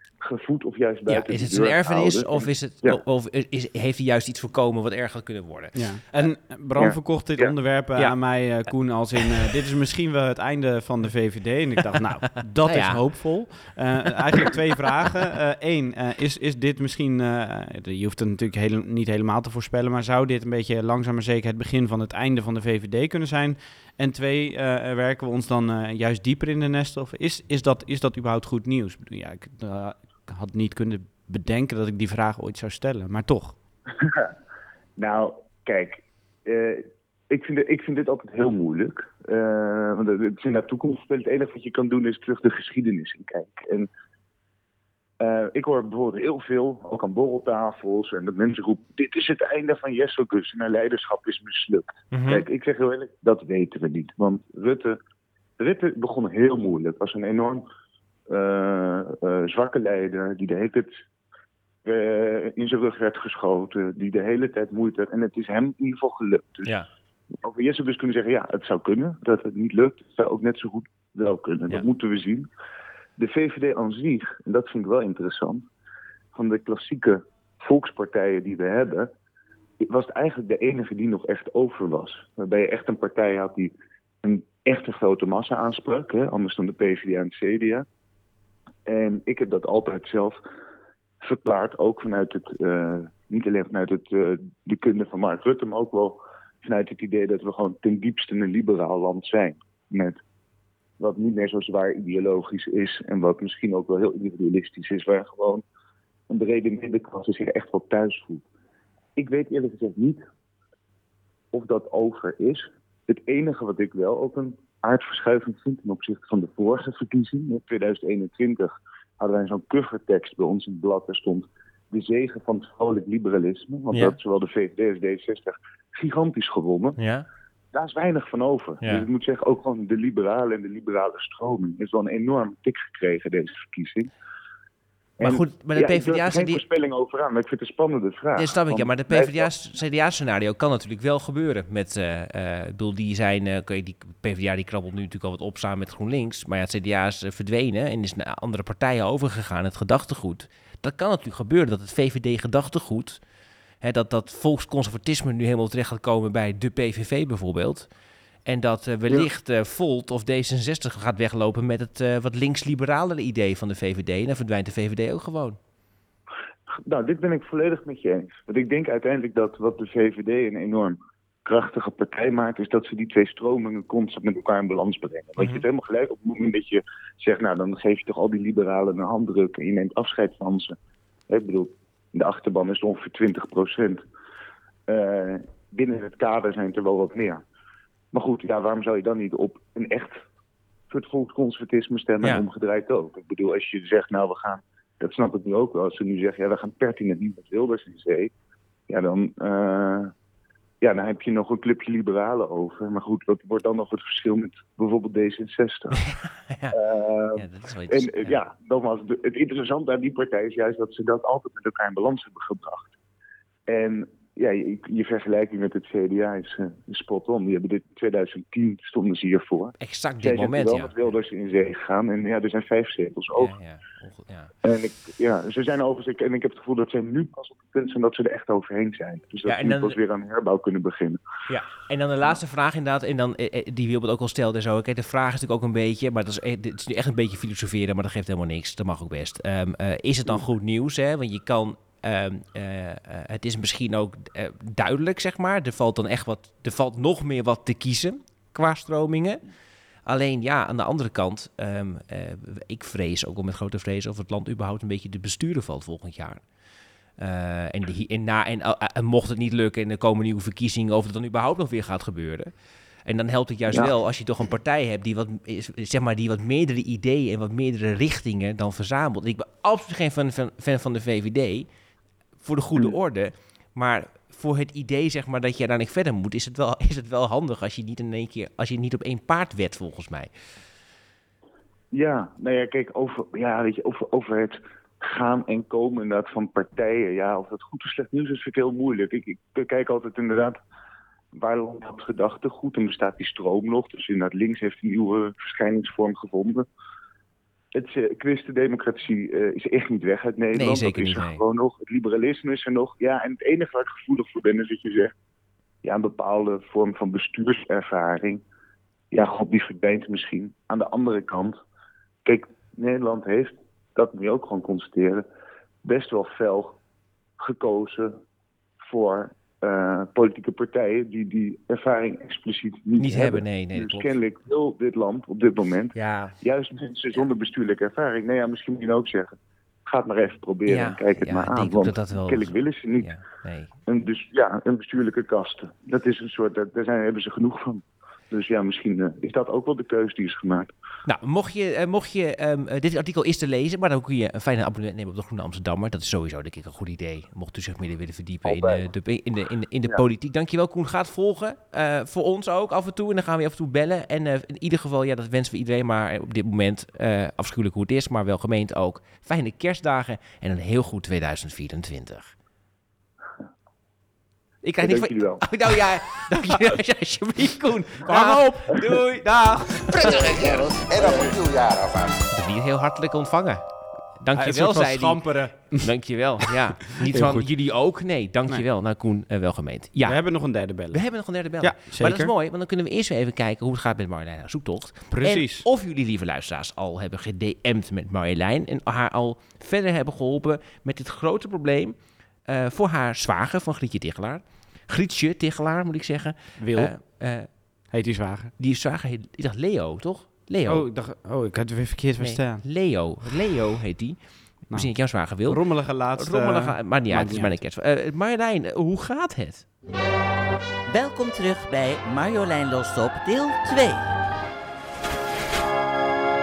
gevoed of juist Ja, is het zijn erfenis gehouden? of, is het, Ja. of is, heeft hij juist iets voorkomen wat erger had kunnen worden? Ja. En Bram Ja. verkocht dit Ja. onderwerp eh, Ja. aan mij, eh, Koen, als in... eh, dit is misschien wel het einde van de VVD. En ik dacht, nou, dat is hoopvol. Eh, eigenlijk twee vragen. Eén, is, is dit misschien... eh, je hoeft het natuurlijk hele, niet helemaal te voorspellen... maar zou dit een beetje langzaam maar zeker het begin van het einde van de VVD kunnen zijn? En twee, eh, werken we ons dan eh, juist dieper in de nesten? Of is, is, dat, is dat überhaupt goed nieuws? Ja, ik, eh, ik had niet kunnen bedenken dat ik die vraag ooit zou stellen, maar toch. Nou, kijk, eh, ik, vind, dit- ik vind dit altijd heel moeilijk. Eh, want het is naar toekomst. Het enige wat je kan doen is terug de geschiedenis in kijken. En eh, ik hoor bijvoorbeeld heel veel, ook aan borreltafels, en dat mensen roepen: Dit is het einde van Jesselgus en haar leiderschap is mislukt. Mhm. Kijk, ik zeg heel eerlijk, dat weten we niet. Want Rutte, Rutte begon heel moeilijk. Was een enorm zwakke leider die de hele tijd eh, in zijn rug werd geschoten, die de hele tijd moeite had. En het is hem in ieder geval gelukt. Dus Ja. over Jesse dus kunnen zeggen, ja, het zou kunnen. Dat het niet lukt, het zou ook net zo goed wel kunnen. Dat moeten we zien. De VVD aan zich, en dat vind ik wel interessant, van de klassieke volkspartijen die we hebben, was het eigenlijk de enige die nog echt over was. Waarbij je echt een partij had die een echte grote massa aansprak, hè, anders dan de PvdA en het CDA. En ik heb dat altijd zelf verklaard, ook vanuit het, eh, niet alleen vanuit het, eh, de kunde van Mark Rutte, maar ook wel vanuit het idee dat we gewoon ten diepste een liberaal land zijn. Met wat niet meer zo zwaar ideologisch is en wat misschien ook wel heel individualistisch is, waar gewoon een brede middenklasse zich echt wel thuis voelt. Ik weet eerlijk gezegd niet of dat over is. Het enige wat ik wel ook een aardverschuiving vind ten opzichte van de vorige verkiezing, in 2021, hadden wij zo'n covertekst bij ons in het blad. Daar stond de zegen van het vrolijk liberalisme. Want Ja. dat zowel de VVD als D66 gigantisch gewonnen. Ja? Daar is weinig van over. Ja. Dus ik moet zeggen, ook gewoon de liberale en de liberale stroming heeft wel een enorme tik gekregen deze verkiezing. Maar goed, maar de ja, ik PvdA zijn geen die- voorspelling over aan, maar ik vind het een spannende vraag. Ja, snap ik, ja, maar de PvdA-CDA-scenario kan natuurlijk wel gebeuren. Met, ik bedoel, die zijn, oké, die PvdA die krabbelt nu natuurlijk al wat op samen met GroenLinks. Maar ja, het CDA is verdwenen en is naar andere partijen overgegaan, het gedachtegoed. Dat kan natuurlijk gebeuren, dat het VVD-gedachtegoed, hè, dat dat volksconservatisme nu helemaal terecht gaat komen bij de PVV bijvoorbeeld. En dat eh, wellicht eh, Volt of D66 gaat weglopen met het eh, wat links-liberalere idee van de VVD. En dan verdwijnt de VVD ook gewoon. Nou, dit ben ik volledig met je eens. Want ik denk uiteindelijk dat wat de VVD een enorm krachtige partij maakt, is dat ze die twee stromingen constant met elkaar in balans brengen. Want je hebt helemaal gelijk op het moment dat je zegt, nou dan geef je toch al die liberalen een handdruk en je neemt afscheid van ze. Ik bedoel, in de achterban is het ongeveer 20 procent. Binnen het kader zijn het er wel wat meer. Maar goed, ja, waarom zou je dan niet op een echt soort volksconservatisme stemmen Ja. en omgedraaid ook? Ik bedoel, als je zegt, nou we gaan, dat snap ik nu ook wel, als ze nu zeggen, ja we gaan pertinent niet met Wilders in zee, ja dan, eh, ja, dan heb je nog een clubje liberalen over. Maar goed, wat wordt dan nog het verschil met bijvoorbeeld D66? Ja. Eh, Ja, dat is wel en iets. eh, ja, nogmaals, de- het interessante aan die partij is juist dat ze dat altijd met elkaar in balans hebben gebracht. En ja, je, je vergelijking met het CDA is, eh, is spot on. Die hebben dit in 2010 stonden ze hiervoor. Exact dit Zij zijn moment, wel ja. met Wilders in zee gegaan. En ja, er zijn vijf zetels over. Ja, ja. En ik, ja, ze zijn overigens, ik- en ik heb het gevoel dat zij nu pas op het punt zijn dat ze er echt overheen zijn. Dus dat ze nu pas weer aan herbouw kunnen beginnen. Ja, en dan de laatste vraag inderdaad, en dan, eh, eh, die Wilbert ook al stelde zo. Kijk, de vraag is natuurlijk ook een beetje, maar dat is, dit is nu echt een beetje filosoferen, maar dat geeft helemaal niks. Dat mag ook best. Ehm, eh, is het dan goed nieuws, hè? Want je kan, ehm, eh, eh, het is misschien ook eh, duidelijk, zeg maar. Er valt dan echt wat, er valt nog meer wat te kiezen qua stromingen. Alleen ja, aan de andere kant, ehm, eh, ik vrees ook wel met grote vrees of het land überhaupt een beetje te besturen valt volgend jaar. En, de, en, na, en, en mocht het niet lukken en er komen nieuwe verkiezingen, of het dan überhaupt nog weer gaat gebeuren. En dan helpt het juist Ja. wel als je toch een partij hebt die wat, zeg maar, die wat meerdere ideeën en wat meerdere richtingen dan verzamelt. Ik ben absoluut geen fan, fan, fan van de VVD. Voor de goede orde. Maar voor het idee zeg maar, dat je daar niet verder moet, is het, wel, is het wel handig als je niet in één keer, als je niet op één paard wet, volgens mij. Ja, nou ja, kijk, over, ja, weet je, over, over het gaan en komen inderdaad van partijen. Ja, of dat goed of slecht nieuws is, vind ik heel moeilijk. Ik, ik kijk altijd inderdaad waar landt dat gedachtegoed en bestaat die stroom nog. Dus inderdaad links heeft een nieuwe verschijningsvorm gevonden. Het uh, christendemocratie uh, is echt niet weg uit Nederland. Nee, zeker dat is niet, er nee. gewoon nog. Het liberalisme is er nog. Ja, en het enige waar ik gevoelig voor ben is dat je zegt... ja, een bepaalde vorm van bestuurservaring... ja, god, die verdwijnt misschien. Aan de andere kant... Kijk, Nederland heeft, dat moet je ook gewoon constateren... best wel fel gekozen voor uh, politieke partijen die die ervaring expliciet niet, Niet hebben, nee, nee, dus klopt. kennelijk wil dit land op dit moment Ja, juist mensen zonder bestuurlijke ervaring. Nou ja, misschien moet je ook zeggen, ga het maar even proberen Ja, en kijk het ja, maar ik aan. ook Want dat dat wel- kennelijk willen ze niet. nee. En dus ja, een bestuurlijke kasten. Dat is een soort, daar daar zijn, hebben ze genoeg van. Dus ja, misschien eh, is dat ook wel de keuze die is gemaakt. Nou, mocht je, eh, mocht je ehm, eh, dit artikel is te lezen, maar dan kun je een fijne abonnement nemen op de Groene Amsterdammer. Dat is sowieso denk ik een goed idee. Mocht u zich meer willen verdiepen in, de, in de, in de, in de Ja. politiek. Dankjewel Koen, ga het volgen. Eh, voor ons ook af en toe. En dan gaan we je af en toe bellen. En eh, in ieder geval, ja, dat wensen we iedereen maar op dit moment. eh, afschuwelijk hoe het is, maar wel gemeend ook. Fijne kerstdagen en een heel goed 2024. Ik krijg niks dank van... jullie wel. Oh, nou ja, dankjewel alsjeblieft Koen. Hang op. Doei, dag. Prettige kerels en dan een nieuwjaar alvast. Dat niet heel hartelijk ontvangen. Dankjewel, zei hij. schamperen. Dankjewel, ja. Niet van goed. jullie ook? Nee, dankjewel. Nou, Koen, eh, wel gemeend. Ja, We hebben nog een derde bellen. we hebben nog een derde bel. Ja, Maar dat is zeker. mooi, want dan kunnen we eerst even kijken hoe het gaat met Marjolein haar zoektocht. Precies. En of jullie, lieve luisteraars, al hebben gedM'd met Marjolein en haar al verder hebben geholpen met dit grote probleem eh, voor haar zwager van Grietje Tichelaar. Grietje Tichelaar, moet ik zeggen. Wil, Eh, eh, heet die zwager. die zwager heet, ik dacht Leo, toch? Leo. Oh, ik dacht, oh, ik had het weer verkeerd Nee, verstaan. Leo. Leo heet die. Misschien dat jouw zwager wil. Rommelige laatste... Rommelige, maar niet uit, het is bijna kerst. Eh, Marjolein, hoe gaat het? Welkom terug bij Marjolein Lost op deel 2.